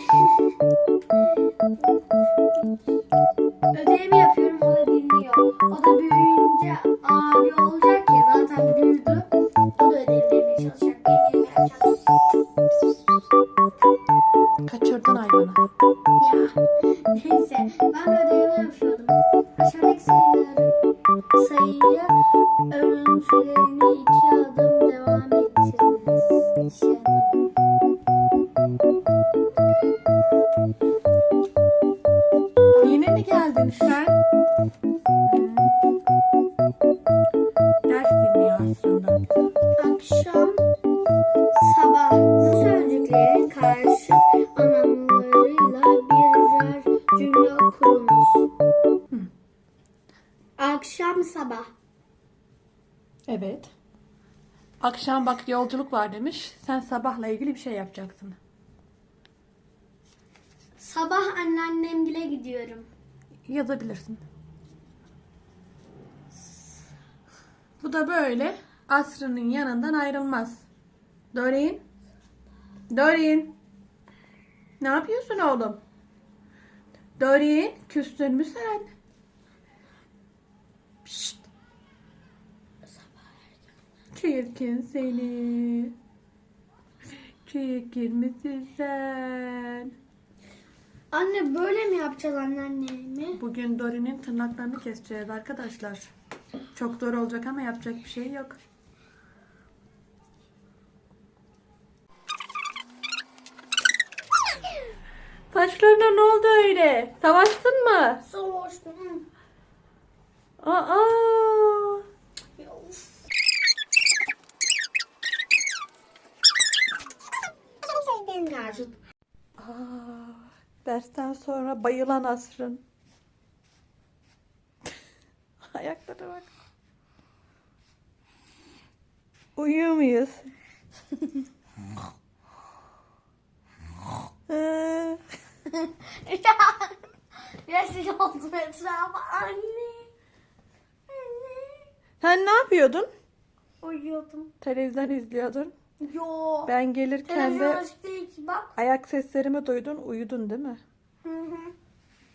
Ödevimi yapıyorum o da dinliyor. O da büyüyünce abi olacak ya zaten büyüdü. Kaçırdın hayvanı. Ya neyse ben ödevimi yapıyordum. Aşağıdaki sayıları sayıyı örüntülerini iki adım devam ettiriniz. İki adım. Yine mi geldin sen? Ders dinliyor aslında. Akşam sabah sözcüklerin anlamlarıyla birer kurunuz. Akşam sabah. Evet. Akşam bak yolculuk var demiş. Sen sabahla ilgili bir şey yapacaksın. Sabah anneannemgile gidiyorum. Yazabilirsin. Bu da böyle Asrı'nın yanından ayrılmaz. Doreen? Doreen? Ne yapıyorsun oğlum? Doreen, küstün mü sen? Pişt. Çirkin seni. Çirkin misin sen? Anne böyle mi yapacağız anneannemi? Bugün Dorin'in tırnaklarını keseceğiz arkadaşlar. Çok zor olacak ama yapacak bir şey yok. Saçlarına ne oldu öyle? Savaştın mı? Savaştım. Aa! Aa, dersten sonra bayılan Asrın. Ayaklara bak. Uyuyor muyuz? Ee, Rezil oldum etrafa anne. Anne. Sen ne yapıyordun? Uyuyordum. Televizyon izliyordun. Yo. Ben gelirken Televizyon de açık değil ki bak. ayak seslerimi duydun, uyudun değil mi? Hı hı.